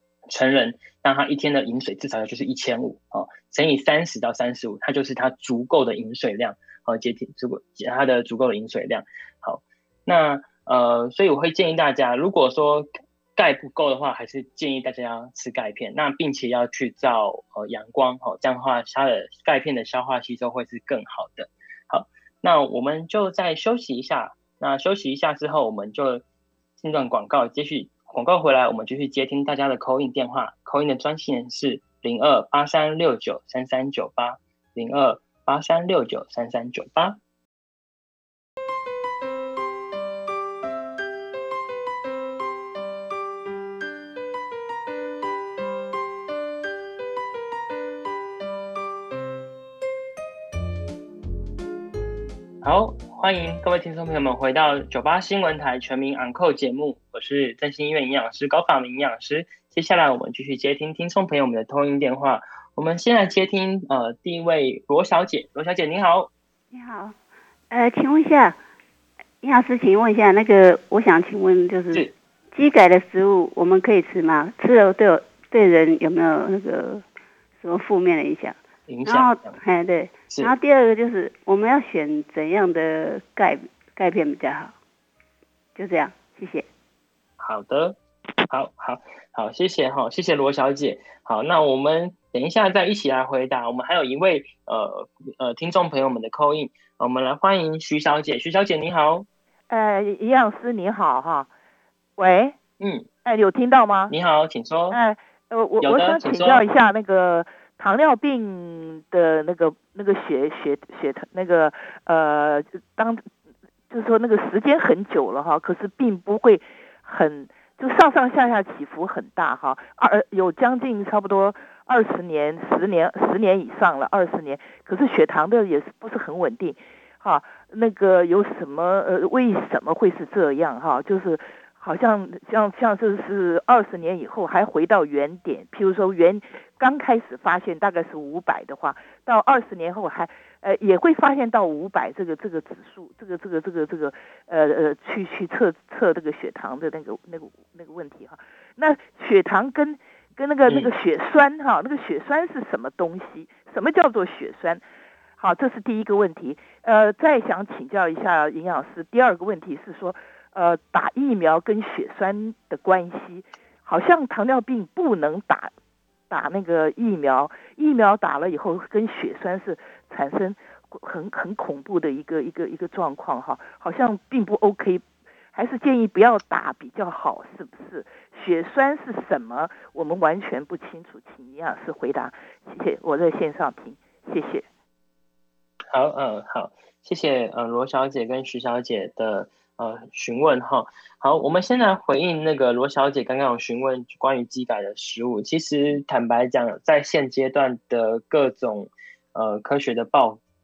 成人，那他一天的饮水至少就是一千五。哦，乘以三十到三十五，它就是他足够的饮水量。好，接替足够它的足够的饮水量。好，那呃，所以我会建议大家，如果说钙不够的话，还是建议大家要吃钙片。那并且要去照呃阳光，好，这样的话它的钙片的消化吸收会是更好的。好，那我们就再休息一下。那休息一下之后，我们就进段广告，接续广告回来，我们就去接听大家的 call in 电话。call in 的专线是零二八三六九三三九八零二。八三六九三三九八。好，欢迎各位听众朋友们回到九八新闻台全民昂扣节目，我是振兴医院营养师高法明营养师。接下来我们继续接听听众朋友们的通音电话。我们先来接听，呃，第一位罗小姐，罗小姐您好，你好，呃，请问一下，营养师，请问一下，那个我想请问就是，基改的食物我们可以吃吗？吃了对对人有没有那个什么负面的影响？影响。然后，哎，对，然后第二个就是我们要选怎样的钙钙片比较好？就这样，谢谢。好的。好好好，谢谢哈，谢谢罗小姐。好，那我们等一下再一起来回答。我们还有一位呃呃听众朋友们的 call in，我们来欢迎徐小姐。徐小姐你好，呃，营养师你好哈，喂，嗯，哎，有听到吗？你好，请说。哎，呃，我我想请教一下那个糖尿病的那个那个血血血糖那个呃当就是说那个时间很久了哈，可是并不会很。就上上下下起伏很大哈，二有将近差不多二十年、十年、十年以上了，二十年。可是血糖的也是不是很稳定，哈，那个有什么呃，为什么会是这样哈？就是好像像像这是二十年以后还回到原点，譬如说原刚开始发现大概是五百的话，到二十年后还。呃，也会发现到五百这个这个指数，这个这个这个这个呃呃，去去测测这个血糖的那个那个那个问题哈。那血糖跟跟那个那个血栓哈，那个血栓是什么东西？什么叫做血栓？好，这是第一个问题。呃，再想请教一下营养师，第二个问题是说，呃，打疫苗跟血栓的关系，好像糖尿病不能打打那个疫苗，疫苗打了以后跟血栓是。产生很很恐怖的一个一个一个状况哈，好像并不 OK，还是建议不要打比较好，是不是？血栓是什么？我们完全不清楚，请营养师回答。谢谢，我在线上听，谢谢。好，嗯，好，谢谢，呃，罗小姐跟徐小姐的呃询问哈。好，我们先来回应那个罗小姐刚刚有询问关于机改的食物。其实坦白讲，在现阶段的各种。呃，科学的报